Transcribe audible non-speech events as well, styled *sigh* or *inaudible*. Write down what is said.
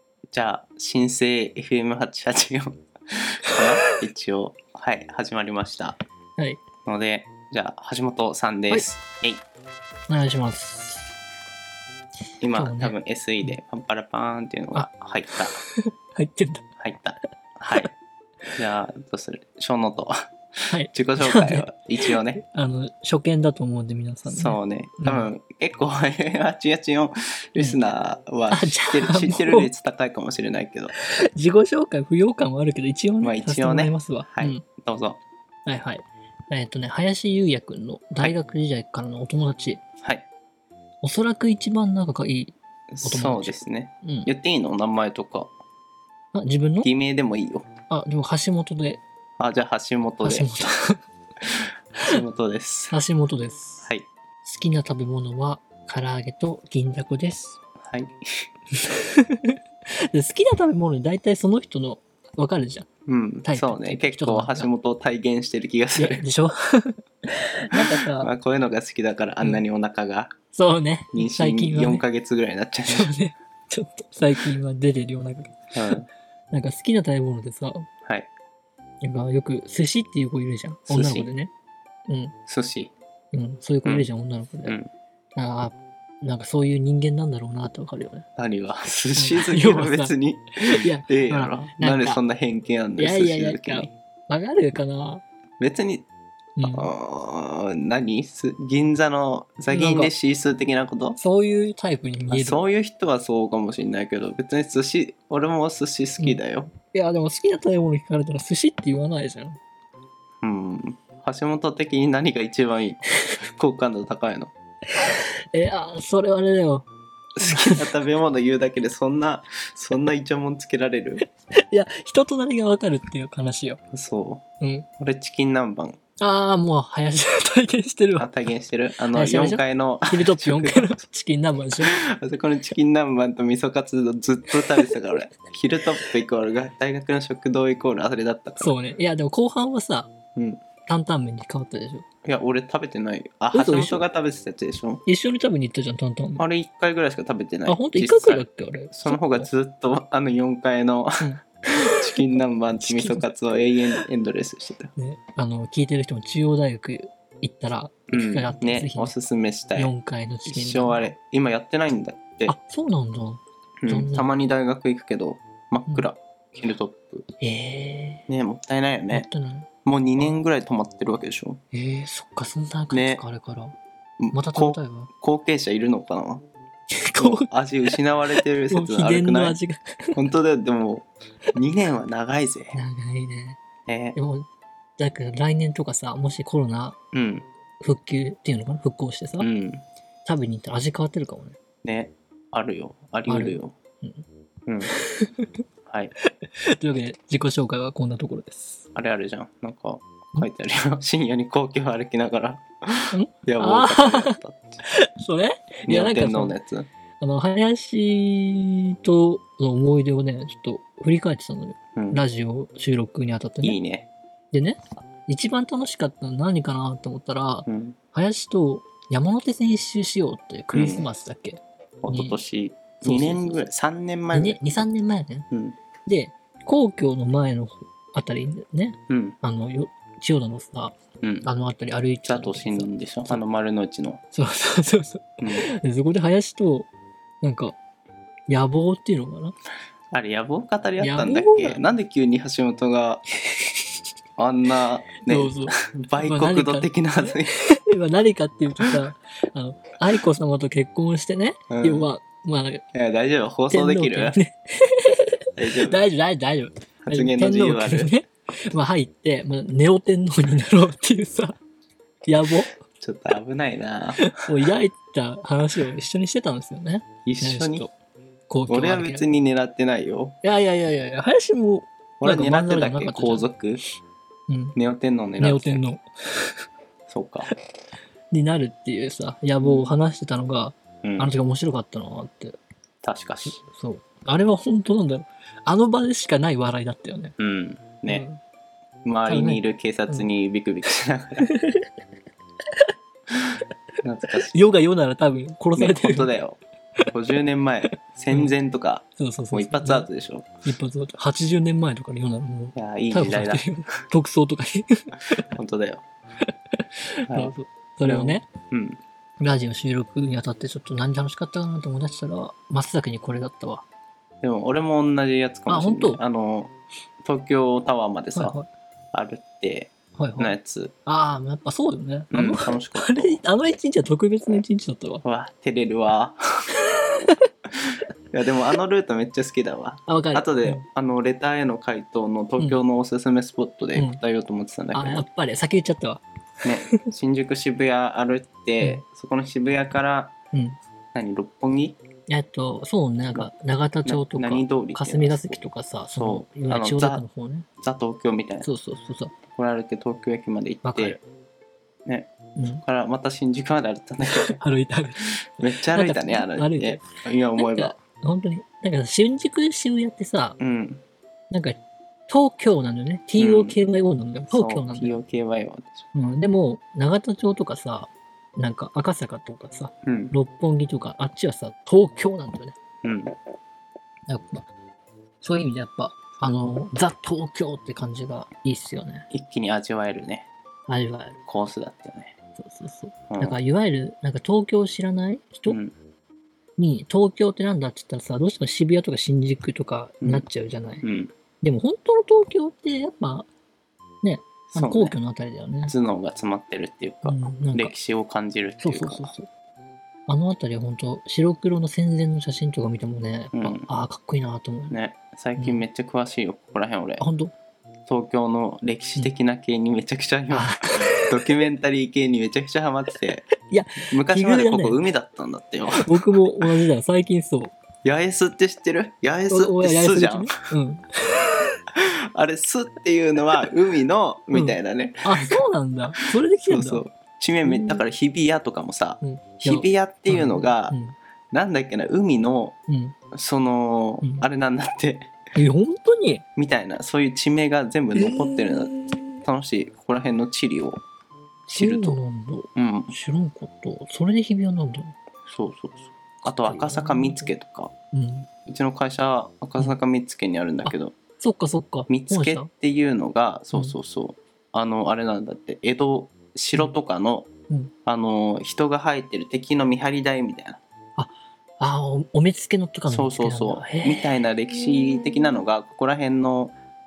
じゃあ、新生 FM884 かな一応、はい、始まりました。はい。ので、じゃあ、橋本さんです。えいお願いします。今、そうね多分 SE でパンパラパーンっていうのが入った。入ってんだ。入った。はい。 *laughs* じゃあ、どうする小ノート。はい。自己紹介を一応ね。あの、初見だと思うんで、皆さん、ね。そうね。うん多分、結構、884リスナーは知ってるあ、じゃあ知ってもるう率高いかもしれないけど、自己紹介不要感はあるけど、一応ね、まあさせてもらいますわ。はいうんどうぞ。はいはい。えっ、とね、林優也くんの大学時代からのお友達。はい。おそらく一番仲がいい。達そうですね。うん。言っていいのお名前とか。あ、自分の偽名でもいいよ。あ、でも橋本で。あ、じゃあ、橋橋本で本。。 *laughs* 橋本です。は橋本です。い。好きな食べ物は、唐揚げと銀だこです。はい。で好きな食べ物に大体その人のわかるじゃん。うんタイ。プそうね。結構、ちょっと待って橋本を体現してる気がす *laughs* いやる。でしょ *laughs* なんか *laughs* さ、まあ、こういうのが好きだから、あんなにお腹がそうね。妊娠最近は、 4ね。ヶ月ぐらいになっちゃそうね。 *laughs* ちょっと最近は出てるよ、なんか。 *laughs* う。うん。なんか好きな食べ物でさ、はい。なんかよく寿司っていう子いるじゃん。司女の子でね。寿司。うん。うん。そういう子いるじゃん、女の子で。うん。ああ、なんかそういう人間なんだろうなってわかるよ *laughs* ね。何が寿司好きは別に。いや、ええやろ。ほらななんんかでそんな偏見あんのよいや寿いやい司や好きなんにか。わかるかな別に、うん。あー何す銀座のザギンでシースー的なことそういうタイプに見えある。そういう人はそうかもしれないけど別に寿司俺も寿司好きだよいや、でも好きな食べ物聞かれたら寿司って言わないじゃん。うん、橋本的に何が一番い *laughs* い好感度高いの好え、あ、それはあれだよ。きな食べ物言うだけでそんなそんなイチャモンつけられるいや、人となりがわかるっていう話よ。そううん。俺チキン南蛮ああ、もう、林が体験してるあわ。体現してるあのあそれでし4ょ階のあヒルトップ4回の *laughs* チキン南蛮でしょ。そこのチキン南蛮と味噌カツずっと食べてたから *laughs* 俺ヒルトップイコールが大学の食堂イコールあれだったからそうね。いや、でも後半はさ、うん担々麺に変わったでしょ。いや俺食べてないよあ橋嘘でしょ本が食べてたやつでしょ一緒に食べに行ったじゃん、担々麺。あれ1回ぐらいしか食べてないあ、ほんと1回くらい実際だっけ、あれ。その方がそっずかっとあの4階のん *laughs* チキン南 *laughs* 蛮と味噌カツを永遠エンドレスしてた。ね、あの、聞いてる人も中央大学行ったら、う行くんから、ぜねひ、おすすめしたい。 4階のチキン一生あれ、今やってないんだって。あ、そうなんだ。うんどんなたまに大学行くけど、真っ暗、ヒルトップ。ええねもったいないよー。やっね。てない。もう2年ぐらい泊まってるわけでしょ。えー、そっか、そんな感じか、あれから。また食べこたいわ。後継者いるのか *laughs* なこう、味失われてるもう説秘あるく伝のない味が。本当だよ、でも、2年は長いぜ。長い *laughs* ね。ねでも、だから来年とかさ、もしコロナうん、復旧っていうのかな復興してさ、 *laughs* うん。食べに行ったら味変わってるかもね。ね、あるよ。あり得るよ。うん。 *laughs* はい。というわけで、自己紹介はこんなところです。あれあるじゃん。なんか書いてあるよ。 *laughs* 深夜に皇居を歩きながらん。いや、もう書かれたって。それい似や合なっんかてんののやつ。あの、林との思い出をね、ちょっと振り返ってたのよ。うん。ラジオ収録にあたってね。いいね。でね、一番楽しかったの何かなと思ったら、うん。林と山手線一周しようってクリスマスだっけ、一昨年、そうそうそう2年ぐらい、3年前二ぐら2、い。 3年前ね。うん。で、皇居の前のあたりにね、うん。あの、よ千代田のさ、うん。あのあたり歩いて北た都んだけどさ心でしょあの丸の内の。そうそうそうそう。うん。でそこで林と、なんか、野望っていうのかなあれ、野望語り合ったんだっ野望けだなんで急に橋本 *laughs* が、あんな、ねど、うぞ。売国度的なはずに。今何かっていうとさ、あの、愛子様と結婚してね、うん要は、ま *laughs* あ、いや、大丈夫。放送できる家ね、大丈夫。大丈夫、大丈夫、大丈夫。発言の自由あ天皇家るに。ね、まあ入って、まあ、ネオ天皇になろうっていうさ、野望ちょっと危ない *laughs* な。を抱いた話を一緒にしてたんですよね。一緒に。皇居を歩き俺なはがら別に狙ってないよ。いやいやいやいやいや、林も、俺はなんか狙漫って才たじゃなっけかったじゃん皇族うん、ネオ天皇狙ってたネオ天。皇そうか。になるっていうさ、野望を話してたのが、うんあの。時面白かったなって。確かし。そう。あれは本当なんだよ。あの場でしかない笑いだったよね。うん。ね。うん。周りにいる警察にビクビクしなが *laughs* ら。懐かしい。世が世なら多分殺さねれ、て本る。当だよ。 50年前戦前とかそうそうそうそもう。う一発アートでしょ一発アート。80年前とかに読んだらも、いうやいい逮捕時 *laughs* さ代れだてるよ。特捜とかに。本当だよ、は *laughs* そいうそうそれをね、うんラジオ収録にあたってちょっと何楽しかったかなと思い出したら、真っ先にこれだったわ。でも俺も同じやつかもしれなあい本当あの東京タワーまではいさ、は歩ってい。はいのはい。やつ、ああ、やっぱそうだよね。あうん、の、楽しかっあれ、あの一日は特別な一日だったわ。たうわ照れる *laughs* わいやでもあのルートめっちゃ好きだわあ、わかる。後で、うんあのレターへの回答の東京のおすすめスポットで答えようと思ってたんだけど、あ、やっぱり、先言っちゃったわ。ね、新宿渋谷歩って、そこの渋谷からうん。何六本木えっと、そうね、なんか、永田町とかな、何通り霞ヶ関とかさ、そそうの、いわゆる千代田区の方ね。ザ東京みたいなそうそうそうそう。来られて東京駅まで行わっかてるねうん。からまた新宿まで歩いたんだけど歩いた。めっちゃ歩いたねなんかあれね今思えなんばか本当に。なんか、新宿渋谷ってさ、うんなんか、東京なんだよね。TOKYO なんだよ。東京なんだよ。そう TOKY はうん。でも、永田町とかさ、なんか赤坂とかさ、うん六本木とか、あっちはさ、東京なんだよね。うんやっぱ、そういう意味でやっぱ、あの、ザ・東京って感じがいいっすよね。一気に味わえるね味わえる。コースだったよねそうそうそう。うんだから、いわゆる、なんか東京を知らない人うんに、東京ってなんだって言ったらさ、どうしても渋谷とか新宿とかになっちゃうじゃない。うんでも、本当の東京って、やっぱ、あそのう皇ね居のあたりだよね。頭脳が詰まってるっていううかん、なんか歴史を感じるってそういうそうかそうそう。あのあたりは本当白黒の戦前の写真とか見てもね、やっぱ、うんああ、かっこいいなと思う。ね最近めっちゃ詳しいよここら辺俺あ、本当東京の歴史的な系にめちゃくちゃ今、あ *laughs* ドキュメンタリー系にめちゃくちゃハマってていや昔までこ奇遇こだね海だったんだってよ僕も同じだ *laughs* よ。最近そう。八重洲って知ってる八重洲っ俺て「やりす」すじぎゃんねうん。あれ「す」っていうのは海のうんみたいなね、あ、そうなんだ。それで来てそんうだ。そう地名めだから日比谷とかもさうん日比谷っていうのが、うなんだっけな海のん。うん。その、うんあれなんだってえ、本当にみたいなそういう地名が全部残ってるの、楽しいここら辺の地理を知るそうとなんだ。うん知らんこと。それで日比谷なんだ。そうそうそうあと赤坂見附とかうん。うちの会社赤坂見附にあるんだけどそっかそっか。見附本社っていうのがそうそうそう、あのあれなんだって江戸城とかの、うんあの人が入ってる敵の見張り台みたいな、ああ、おお目付けのとかのそう見付そけうなんだそうみへたいな歴史的なのがここら辺の